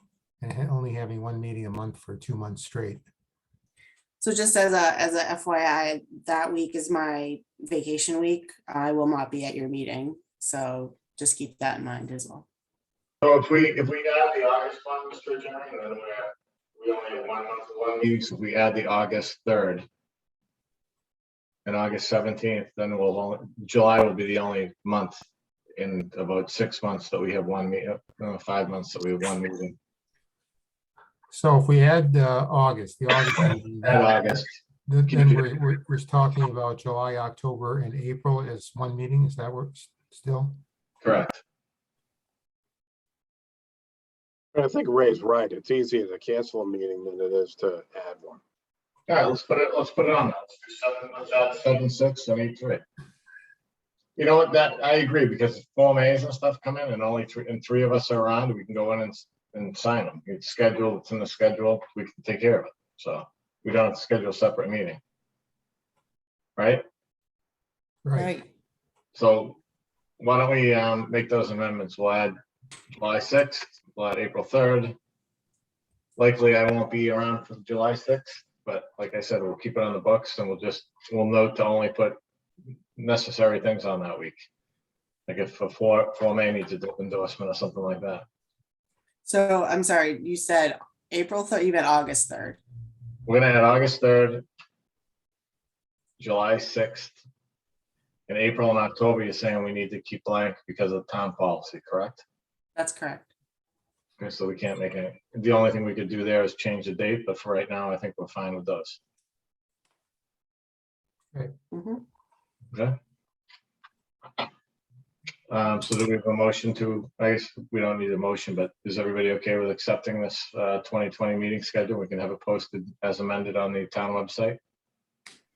and ha- only having one meeting a month for two months straight. So just as a, as a FYI, that week is my vacation week. I will not be at your meeting, so just keep that in mind as well. So if we, if we add the August one, Mr. Chairman, then we, we only have one month of one meeting, so if we add the August third. And August seventeenth, then we'll, only July will be the only month in about six months that we have one meet, uh, five months that we have one meeting. So if we add uh, August, the August. meeting, Add then- August, Then Can you then do- we're, we're, we're talking about July, October and April as one meeting. Is that works still? correct. I think Ray's right. It's easier to cancel a meeting than it is to add one. All right, let's put it, let's put it on. that. Let's do seven, let's add seven, six, and eight, three. You know what, that, I agree, because if Form As and stuff come in and only three, and three of us are around, we can go in and, s- and sign them. It's scheduled, it's in the schedule, we can take care of it. So we don't have to schedule a separate meeting. Right? Right. So why don't we, um, make those amendments? We'll add July sixth, we'll add April third. Likely I won't be around for July sixth, but like I said, we'll keep it on the books and we'll just, we'll note to only put necessary things on that week. Like if a four, four may needs an endorsement or something like that. So I'm sorry, you said April third, you meant August third. We're gonna add August third, July sixth, and April and October, you're saying we need to keep blank because of town policy, correct? That's correct. Okay, so we can't make any, the only thing we could do there is change the date, but for right now, I think we're fine with those. Mhm. Okay? Um, so do we have a motion to, I guess we don't need a motion, but is everybody okay with accepting this uh twenty twenty meeting schedule? We can have it posted as amended on the town website.